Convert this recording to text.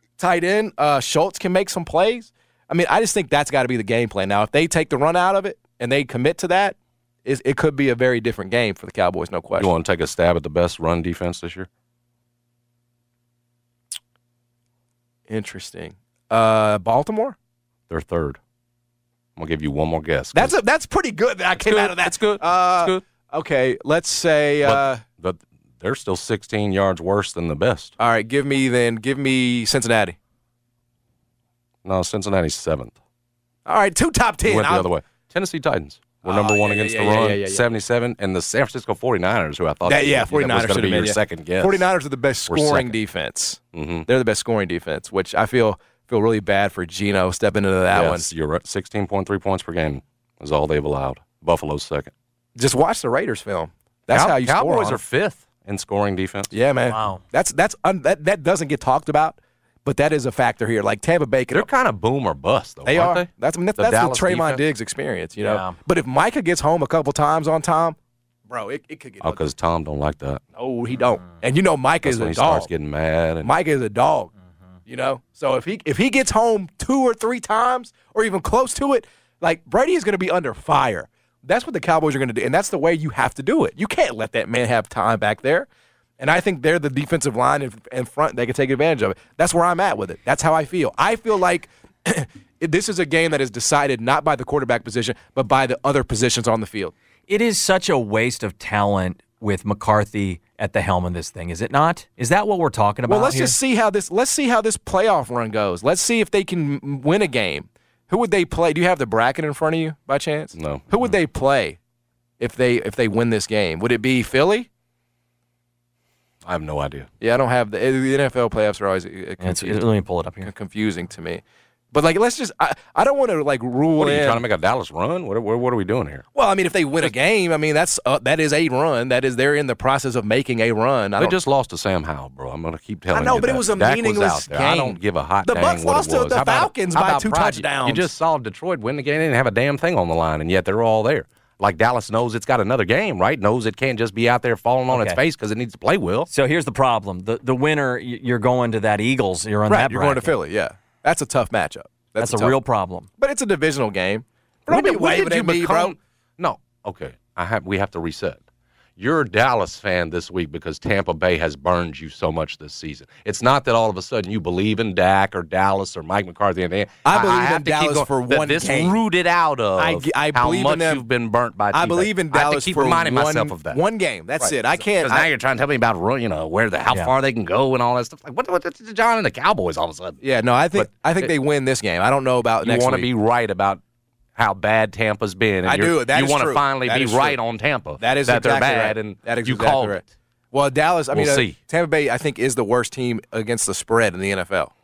tight end uh, Schultz can make some plays. I mean, I just think that's got to be the game plan. Now, if they take the run out of it and they commit to that, it, it could be a very different game for the Cowboys, no question. you want to take a stab at the best run defense this year? Interesting. Uh, Baltimore. They're third. I'm gonna give you one more guess. That's a, that's pretty good that I came good. out of that. That's Uh, good. That's good. Okay, let's say. Uh, but, but they're still 16 yards worse than the best. all right, give me then. Give me Cincinnati. No, Cincinnati's seventh. All right, two top ten. Oh, We went the I'll- other way. Tennessee Titans were number one against the run, 77, and the San Francisco 49ers, who I thought That, yeah, that was 49ers going to should have be your been, yeah. second guess. 49ers are the best We're scoring second. defense. Mhm. They're the best scoring defense, which I feel feel really bad for Gino stepping into that one. Yes, you're right. 16.3 points per game is all they've allowed. Buffalo's second. Just watch the Raiders film. That's Cow- how you score. Cowboys on them. are fifth in scoring defense. yeah, man. Wow. That's that's un- that that doesn't get talked about, but that is a factor here. Like Tampa Bay, could They're kind of boom or bust, though, They aren't are. they? That's I mean, that's The the, that's Dallas the Traymond defense? Diggs experience, you know. Yeah. But if Micah gets home a couple times on time, bro, it, it could get. Oh, because Tom don't like that. no, he don't. And you know, Micah That's is when a he starts dog. getting mad. And Micah is a dog. You know, so if he if he gets home two or three times or even close to it, like Brady is going to be under fire. That's what the Cowboys are going to do, and that's the way you have to do it. You can't let that man have time back there. And I think they're the defensive line in, in front that can take advantage of it. That's where I'm at with it. That's how I feel. I feel like this is a game that is decided not by the quarterback position, but by the other positions on the field. It is such a waste of talent with McCarthy at the helm of this thing, is it not? Is that what we're talking about? Well, let's here? just see how this. Let's see how this playoff run goes. Let's see if they can m- win a game. Who would they play? Do you have the bracket in front of you by chance? No. Who would they play if they if they win this game? Would it be Philly? I have no idea. Yeah, I don't have the, the NFL playoffs are always uh, confusing, It's, let me pull it up here. confusing to me. But like, let's just I, I don't want to like rule What are you in- trying to make a Dallas run? What, are- what, what are we doing here? Well, I mean, if they win a game, I mean that's uh, that is a run. That is they're in the process of making a run. I They don't, just lost to Sam Howell, bro. I'm going to keep telling I you. know, but it that. was a Dak meaningless was out there. I game. don't give a hot The dang Bucks what it lost to was. the How about- Falcons how by about two pride? touchdowns. You just saw Detroit win the game. They didn't have a damn thing on the line, and yet they're all there. Like Dallas knows it's got another game, right? Knows it can't just be out there falling on its Okay. face because it needs to play well. So here's the problem: the the winner, y- you're going to that Eagles. You're on that. you're going to bracket. Philly. Yeah, that's a tough matchup. That's, tough- a real problem. but it's a divisional game. When Don't did- be when waving did at you me, bro. become- No, okay. I have. We have to reset. You're a Dallas fan this week because Tampa Bay has burned you so much this season. It's not that all of a sudden you believe in Dak or Dallas or Mike McCarthy. And anything. I believe in have to keep Dallas going- for that one This game. rooted out of I g- I how believe in much them. you've been burnt by. I T-Bay. believe in I have Dallas to keep for reminding one, myself of that. One game. That's it. I can't. Because now I- you're trying to tell me about you know where the how Yeah. far they can go and all that stuff. Like what? What's the John and the Cowboys all of a sudden? yeah, no. I think But I think they win this game. I don't know about you next want to week. be right about how bad Tampa's been. And I you're- do. That you is want to true. finally That be is true. right on Tampa. That is that exactly they're bad right. and that is you exactly called right. it. Well, Dallas. I We'll mean, uh, see. Tampa Bay. I think is the worst team against the spread in the NFL.